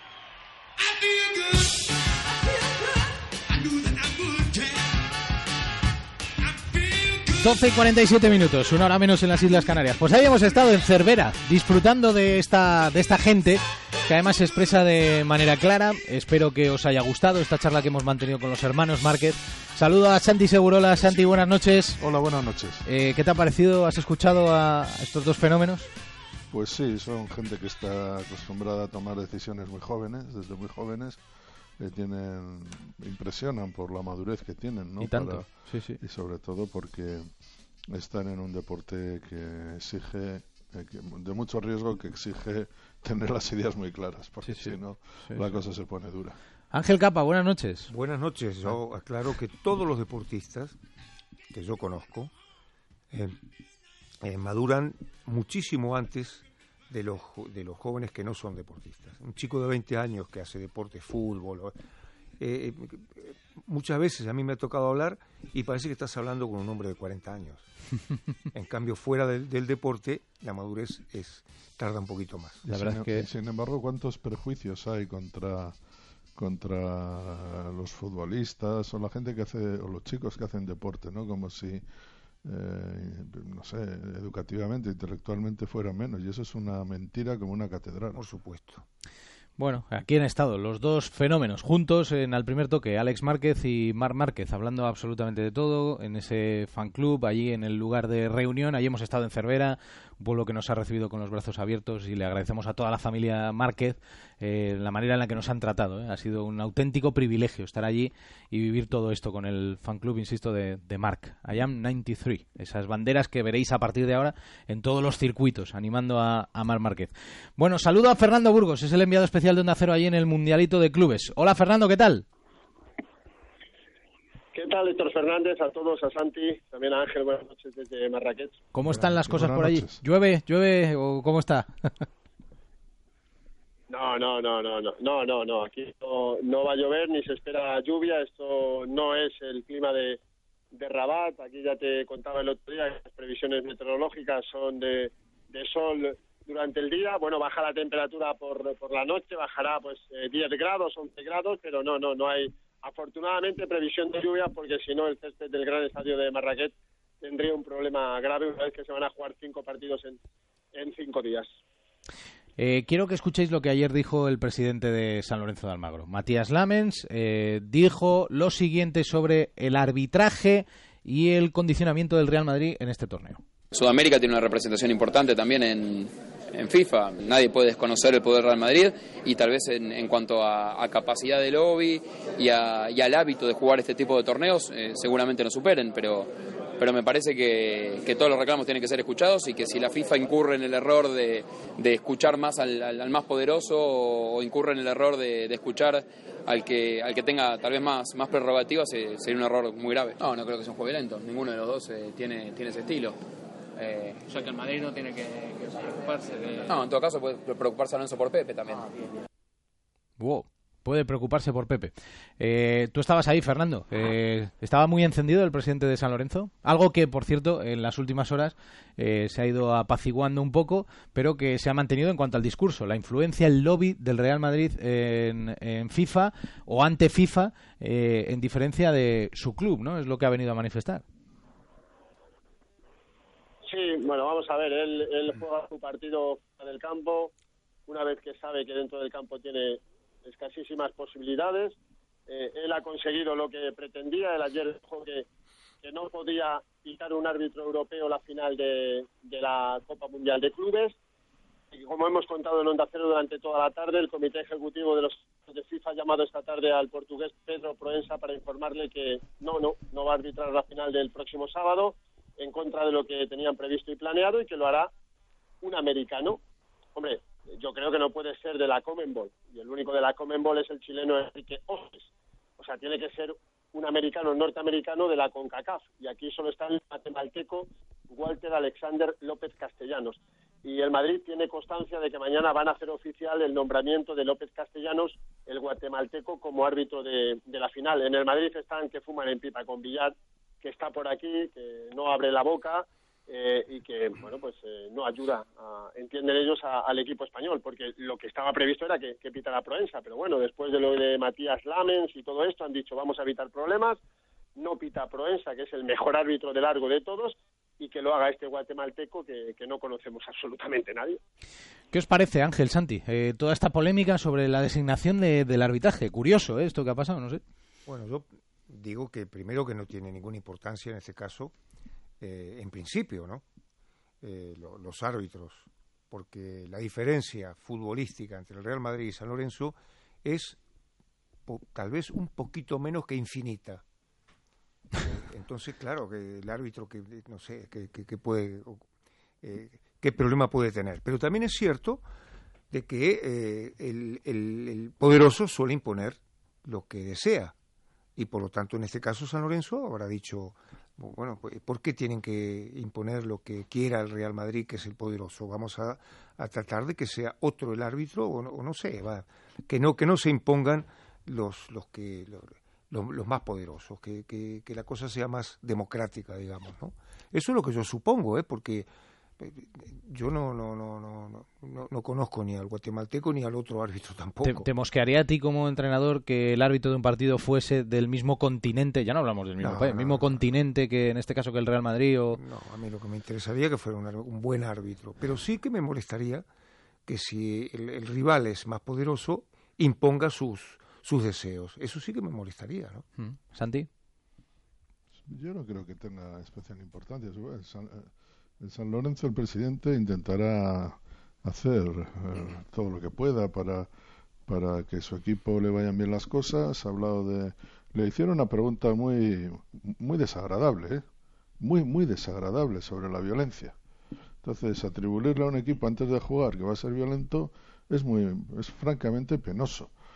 Doce y 47 minutos, una hora menos en las Islas Canarias. Pues ahí hemos estado en Cervera, disfrutando de esta, de esta gente que además se expresa de manera clara. Espero que os haya gustado esta charla que hemos mantenido con los hermanos Márquez. Saludo a Santi Segurola. Santi, buenas noches. Hola, buenas noches. Eh, ¿Qué te ha parecido? ¿Has escuchado a estos dos fenómenos? Pues sí, son gente que está acostumbrada a tomar decisiones muy jóvenes, desde muy jóvenes. Eh, tienen, impresionan por la madurez que tienen, ¿no? Y tanto, Para- sí, sí. Y sobre todo porque están en un deporte que exige, eh, que- de mucho riesgo, que exige tener las ideas muy claras, porque si no, Sí, la sí. cosa se pone dura. Ángel Capa, buenas noches. Buenas noches. Yo aclaro que todos los deportistas que yo conozco eh, eh, maduran muchísimo antes de los, de los jóvenes que no son deportistas. Un chico de 20 años que hace deporte, fútbol, eh, muchas veces a mí me ha tocado hablar y parece que estás hablando con un hombre de 40 años. En cambio, fuera del, del deporte, la madurez es tarda un poquito más. Y sin, y sin embargo, ¿cuántos prejuicios hay contra contra los futbolistas o la gente que hace o los chicos que hacen deporte, ¿no? Como si eh, no sé, educativamente, intelectualmente fuera menos y eso es una mentira como una catedral. Por supuesto. Bueno, aquí han estado los dos fenómenos juntos en al primer toque, Alex Márquez y Mar Márquez, hablando absolutamente de todo en ese fan club, allí en el lugar de reunión. Allí hemos estado en Cervera, pueblo que nos ha recibido con los brazos abiertos y le agradecemos a toda la familia Márquez eh, la manera en la que nos han tratado. ¿eh? Ha sido un auténtico privilegio estar allí y vivir todo esto con el fan club, insisto, de, Marc. I am 93, esas banderas que veréis a partir de ahora en todos los circuitos, animando a, a Márquez. Bueno, saludo a Fernando Burgos, es el enviado especial de Onda Cero allí en el Mundialito de Clubes. Hola Fernando, ¿qué tal? ¿Qué tal, Héctor Fernández? A todos, a Santi, también a Ángel, buenas noches desde Marrakech. ¿Cómo están las cosas por allí? ¿Llueve? ¿Llueve o cómo está? No, no, no, no, no, no, no, no. Aquí no, no, va a llover ni se espera lluvia. Esto no es el clima de, de Rabat. Aquí ya te contaba el otro día que las previsiones meteorológicas son de, de sol durante el día. Bueno, baja la temperatura por, por la noche, bajará pues 10 eh, grados, 11 grados, pero no, no, no hay afortunadamente previsión de lluvia porque si no el césped del gran estadio de Marrakech tendría un problema grave una vez que se van a jugar cinco partidos en, en cinco días. Eh, quiero que escuchéis lo que ayer dijo el presidente de San Lorenzo de Almagro. Matías Lamens eh, dijo lo siguiente sobre el arbitraje y el condicionamiento del Real Madrid en este torneo. Sudamérica tiene una representación importante también en, FIFA. Nadie puede desconocer el poder Real Madrid y tal vez en, cuanto a, capacidad de lobby y, al hábito de jugar este tipo de torneos, eh, seguramente nos superen, pero pero me parece que, todos los reclamos tienen que ser escuchados y que si la FIFA incurre en el error de, escuchar más al, más poderoso o, incurre en el error de, escuchar al que, al que tenga tal vez más, más prerrogativas, eh, sería un error muy grave. No, no creo que sea un juego violento, ninguno de los dos eh, tiene, tiene ese estilo. Eh, o sea que el Madrid no tiene que, preocuparse de... No, en todo caso puede preocuparse Alonso por Pepe también. Ah, wow puede preocuparse por Pepe. Eh, tú estabas ahí, Fernando. Eh, ¿Estaba muy encendido el presidente de San Lorenzo? Algo que, por cierto, en las últimas horas eh, se ha ido apaciguando un poco, pero que se ha mantenido en cuanto al discurso. La influencia, el lobby del Real Madrid en, en FIFA o ante FIFA, en diferencia de su club, ¿no? Es lo que ha venido a manifestar. Sí, bueno, vamos a ver. Él, él juega su partido en el campo. Una vez que sabe que dentro del campo tiene escasísimas posibilidades. Eh, él ha conseguido lo que pretendía. Él ayer dijo que, que no podía pitar un árbitro europeo la final de, de la Copa Mundial de Clubes. Y como hemos contado en Onda Cero durante toda la tarde, el Comité Ejecutivo de los de FIFA ha llamado esta tarde al portugués Pedro Proensa para informarle que no, no, no va a arbitrar la final del próximo sábado en contra de lo que tenían previsto y planeado y que lo hará un americano. Hombre, yo creo que no puede ser de la Comenbol. Y el único de la Comenbol es el chileno Enrique Ojes. O sea, tiene que ser un americano norteamericano de la CONCACAF. Y aquí solo está el matemalteco Walter Alexander López Castellanos. Y el Madrid tiene constancia de que mañana van a hacer oficial el nombramiento de López Castellanos, el guatemalteco, como árbitro de, de la final. En el Madrid están que fuman en pipa con Villar, que está por aquí, que no abre la boca, eh, y que bueno pues eh, no ayuda entienden ellos al equipo español porque lo que estaba previsto era que, que pitara Proensa pero bueno después de lo de Matías Lamens y todo esto han dicho vamos a evitar problemas no pita Proensa que es el mejor árbitro de largo de todos y que lo haga este guatemalteco que, no conocemos absolutamente nadie. ¿Qué os parece, Ángel Santi? Eh, toda esta polémica sobre la designación del arbitraje. Curioso, Esto que ha pasado, no sé. Bueno, yo digo que primero que no tiene ninguna importancia en este caso eh, en principio, ¿no? Eh, los árbitros, porque la diferencia futbolística entre el Real Madrid y San Lorenzo es tal vez un poquito menos que infinita. Eh, entonces, claro, que el árbitro que no sé, que, puede, qué problema puede tener. Pero también es cierto de que el, el poderoso suele imponer lo que desea y por lo tanto en este caso San Lorenzo habrá dicho bueno, pues, ¿por qué tienen que imponer lo que quiera el Real Madrid, que es el poderoso? Vamos a, tratar de que sea otro el árbitro, o no, sé, va, que no que no se impongan los los que los, los más poderosos, que, que, que, la cosa sea más democrática, digamos, ¿no? Eso es lo que yo supongo, ¿eh? Porque yo no, no, no, no, no, conozco ni al guatemalteco ni al otro árbitro tampoco. ¿Te, mosquearía a ti como entrenador que el árbitro de un partido fuese del mismo continente? Ya no hablamos del mismo país, mismo continente que en este caso que el Real Madrid o... No, a mí lo que me interesaría que fuera un, buen árbitro. Pero sí que me molestaría que si el, rival es más poderoso, imponga sus, sus deseos. Eso sí que me molestaría, ¿no? Mm. ¿Santi? Yo no creo que tenga especial importancia. En San Lorenzo el presidente intentará hacer eh, todo lo que pueda para, para que su equipo le vayan bien las cosas. Ha hablado de... Le hicieron una pregunta muy, muy desagradable, ¿eh? muy, muy desagradable sobre la violencia. Entonces, atribuirle a un equipo antes de jugar que va a ser violento es muy, es francamente penoso.